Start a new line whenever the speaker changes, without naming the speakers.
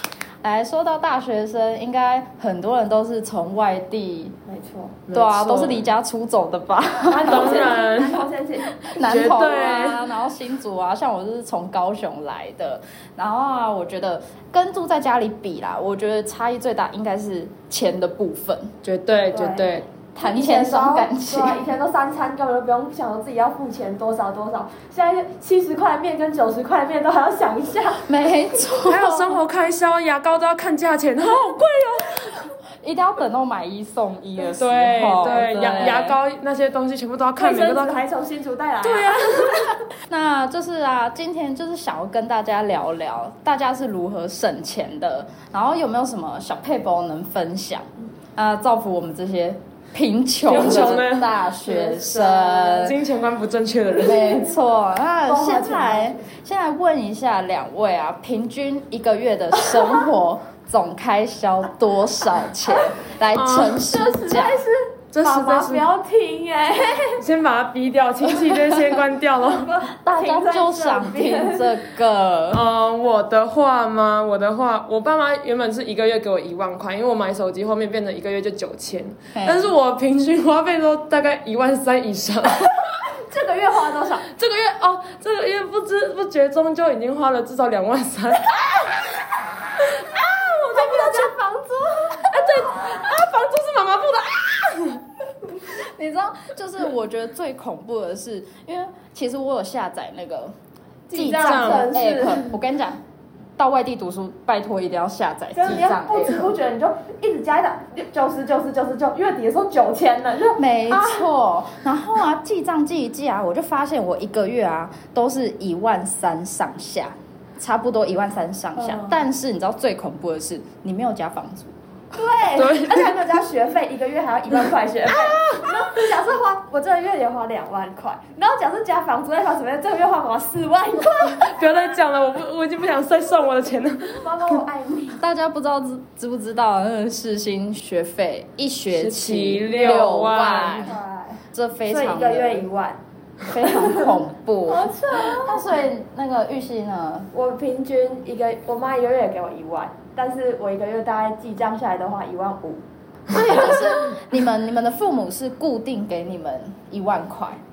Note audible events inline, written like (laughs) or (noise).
来说到大学生，应该很多人都是从外地，
没错，
对啊，
没错
都是离家出走的
(laughs)
吧？
当
南
然，
投千金，
南
绝
投
对
啊，然后新竹啊，像我就是从高雄来的，然后啊，我觉得跟住在家里比啦，我觉得差异最大应该是钱的部
(laughs)
分，
绝对绝对
对，
谈钱伤感情
对。啊，以前都三餐根本都不用想着自己要付钱多少多少，现在七十块面跟九十块面都还要想一下。
没错，
还有生活开销，牙膏都要看价钱，好贵。
一定要等到买一送一的时候，
对对，牙牙。膏那些东西全部都要看，
(laughs) 看
每个
生
都
纸
要看。
还从新竹带来、啊。
对呀，
那就是啊，今天就是想要跟大家聊聊，大家是如何省钱的，然后有没有什么小配包能分享啊，造福我们这些贫穷
贫穷
的
的
大学生。
金钱观不正确的人，
没错，那
包花
现
钱
在现在问一下两位啊，平均一个月的生活总开销多少钱？来诚实
实
讲
在，是，
这
爸
实
妈
在
不
是
要听哎、
先把它逼掉，亲戚这些关
(laughs)
掉了。
大家
(laughs) 停在
就
这
想
边
听这个。
嗯，我的话吗？我的话，我爸妈原本是一个月给我一万块，因为我买手机后面变成一个月就九千，
嘿
但是我平均花费都大概一万三以上。 (laughs)
这个月花了多少？
这个月哦，这个月不知不觉中就已经花了至少两万三。
我都不知道交房租。
啊，房租是妈妈付的。啊
你知道，就是我觉得最恐怖的是，因为其实我有下载那个
记
账
账
的
程式
app，我跟你讲，到外地读书，拜托一定要下载记
就是你要
账
不知
app。
不觉你就一直加一档九十九十九十九，月底的时候九千了，就
没错，然后啊，记账记一记啊，我就发现我一个月啊都是一万三上下，差不多一万三上下。
嗯
但是你知道最恐怖的是，你没有加房租，
对啊
对，而且还没有加学费，一个月还要一万块学费。然后假设花我这个月也花两万块，然后假设加房租再花什么，这个月花花四万块。
(laughs) 不要再讲了，我不，我已经不想再算我的钱了。
妈妈，我爱你。
大家不知道知知不知道，那个世新学费一学
学
期
期
六
六
万
万，
对，
这非
所以
常
一个
的
月一万，
非常恐 (laughs) 怖。
好扯哦。
那所以那个玉溪呢？
我平均一个，我妈一个月给我一万，但是我一个月大概记账下来的话一万五。
(laughs) 所以就是你们你们的父母是固定给你们一万块，